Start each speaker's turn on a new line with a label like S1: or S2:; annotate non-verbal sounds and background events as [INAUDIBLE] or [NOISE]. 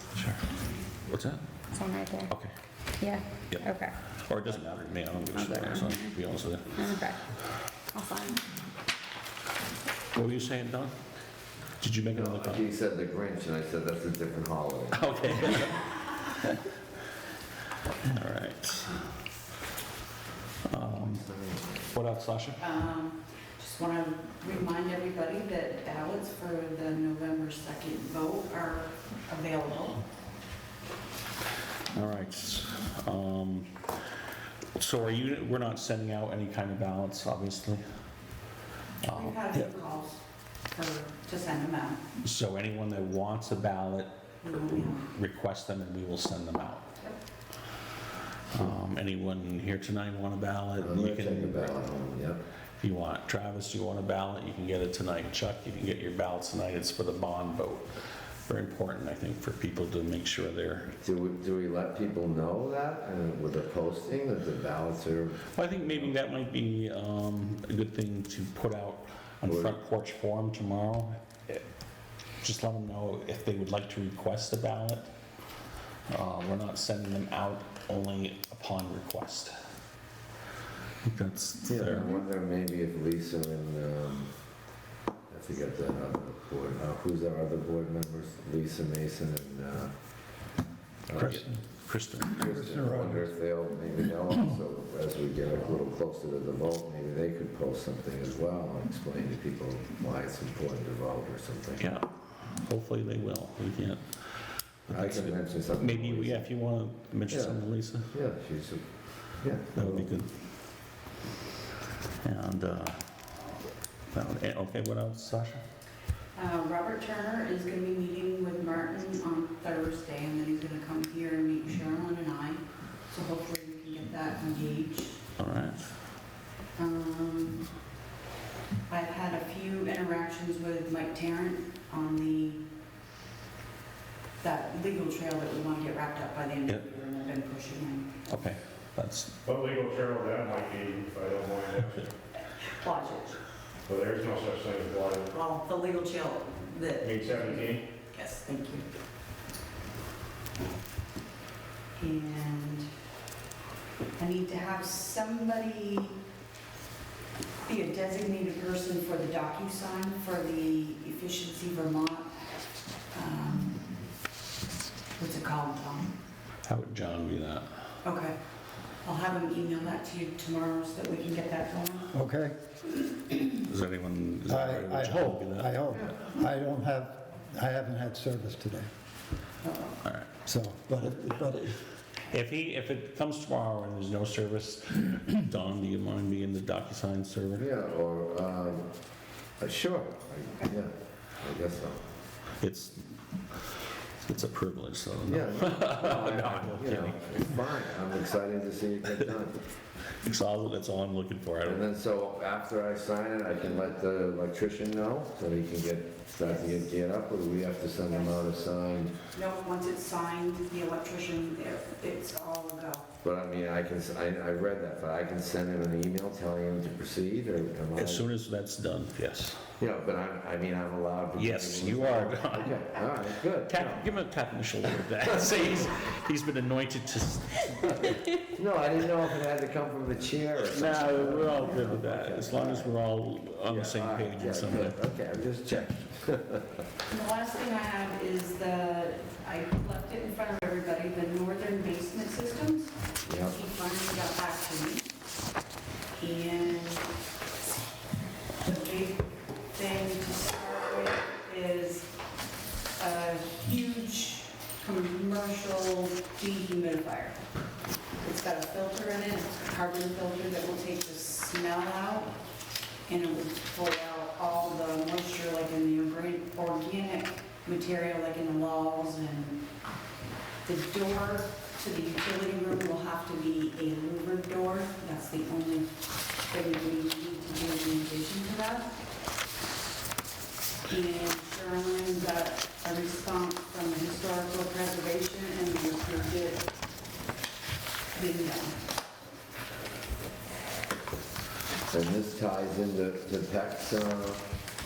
S1: What's that?
S2: Sign right there.
S1: Okay.
S2: Yeah?
S1: Yep.
S2: Okay.
S1: Or it doesn't matter to me, I don't give a shit, so, to be honest with you.
S2: Okay. I'll sign.
S1: What were you saying, Don? Did you make another copy?
S3: He said the Grinch, and I said that's a different holiday.
S1: Okay. [LAUGHS] All right. Um, What else, Sasha?
S4: Um, Just want to remind everybody that ballots for the November 2nd vote are available.
S1: All right. um, So are you, we're not sending out any kind of ballots, obviously? Oh, Um,
S4: We've had a few calls for, to send them out.
S1: So anyone that wants a ballot,
S4: We will mail.
S1: request them and we will send them out. Um, Anyone here tonight want a ballot?
S3: I'm
S1: You
S3: gonna
S1: can-
S3: take a ballot home, yep.
S1: If you want, Travis, you want a ballot, you can get it tonight. Chuck, you can get your ballot tonight, it's for the bond vote. Very important, I think, for people to make sure they're,
S3: Do we, do we let people know that, and with the posting, that the ballots are,
S1: Well, I think maybe that might be um, a good thing to put out on Front Porch Forum tomorrow. Just let them know if they would like to request a ballot. Uh, We're not sending them out only upon request. I think That's
S3: I
S1: there.
S3: wonder maybe if Lisa and, um, I forget that other board, uh, who's our other board members? Lisa Mason and, uh,
S1: Kristen. Kristen.
S3: Kristen, I wonder if they'll, maybe they'll also, as we get a little closer to the vote, maybe they could post something as well, and explain to people why it's important to vote or something.
S1: Yeah, hopefully they will. We can't.
S3: I can mention something.
S1: Maybe, yeah, if you want to mention
S3: Yeah.
S1: something, to Lisa,
S3: Yeah, she's, a- yeah.
S1: that would be good. And, uh, that- eh, okay, what else, Sasha?
S4: Uh, Robert Turner is going to be meeting with Martin on Thursday, and then he's going to come here and meet Sherilyn and I. So hopefully we can get that engaged.
S1: All right.
S4: Um, I've had a few interactions with Mike Tarrant on the, that legal trail that we want to get wrapped up by the end of the year, and I've been pushing him.
S1: Okay, that's,
S5: What legal peril that might be, if I don't mind asking,
S4: Lodge
S5: but there's no such thing as blight.
S4: Well, the legal trail,
S5: I
S4: the,
S5: mean, 17,
S4: yes, thank you. And I need to have somebody be a designated person for the DocuSign for the Efficiency Vermont. um, What's it called, Tom?
S1: how would John be that?
S4: Okay. I'll have him email that to you tomorrow so that we can get that going.
S6: Okay?
S1: Is anyone? is that right?
S6: I, I
S1: Would John
S6: hope,
S1: be that?
S6: I hope. I don't have, I haven't had service today,
S1: All right.
S6: so, but, it- but it-
S1: If he, if it comes tomorrow and there's no service, [CLEARS THROAT] Don, do you mind being the DocuSign server?
S3: Yeah, or, um, uh, sure, I- yeah, I guess so.
S1: It's, it's a privilege, so.
S3: Yeah.
S1: [LAUGHS] No, I'm
S3: You know,
S1: kidding.
S3: it's Fine, I'm excited to see it get done.
S1: It's all, that's all I'm looking for. I
S3: And
S1: don't,
S3: then, so after I sign it, I can let the electrician know, so he can get, start to get geared up, or do we have to send him out a sign?
S4: No, once it's signed, the electrician, it's all go.
S3: But I mean, I can, s- I, I read that, but I can send him an email telling him to proceed, or am I?
S1: as soon as that's done, yes.
S3: Yeah, but I'm, I mean, I'm allowed to.
S1: Yes, you are, Don.
S3: Okay, all right, good.
S1: Tap, give him a tap on the shoulder with that. [LAUGHS] Say he's, he's been anointed to. s-
S3: No, I didn't know if it had to come from the chair or something.
S1: No, we're all good with that, as long as we're all on the
S3: All
S1: same
S3: right,
S1: page
S3: yeah,
S1: in some way.
S3: good. Okay, I'm just checking.
S4: And the last thing I have is the, I left it in front of everybody, the northern basement systems.
S3: Yeah.
S4: He finally got back to me. And the big thing to start with is a huge commercial dehumidifier. It's got a filter in it, it's a carbon filter that will take the smell out, and it will pull out all the moisture, like in the organ- organic material, like in the walls and the door to the utility room will have to be a louvered door. That's the only thing we need to do in addition to that. And Sherlin got a response from the historical preservation and we approved it. Bingo.
S3: And this ties into, to PEC's, uh,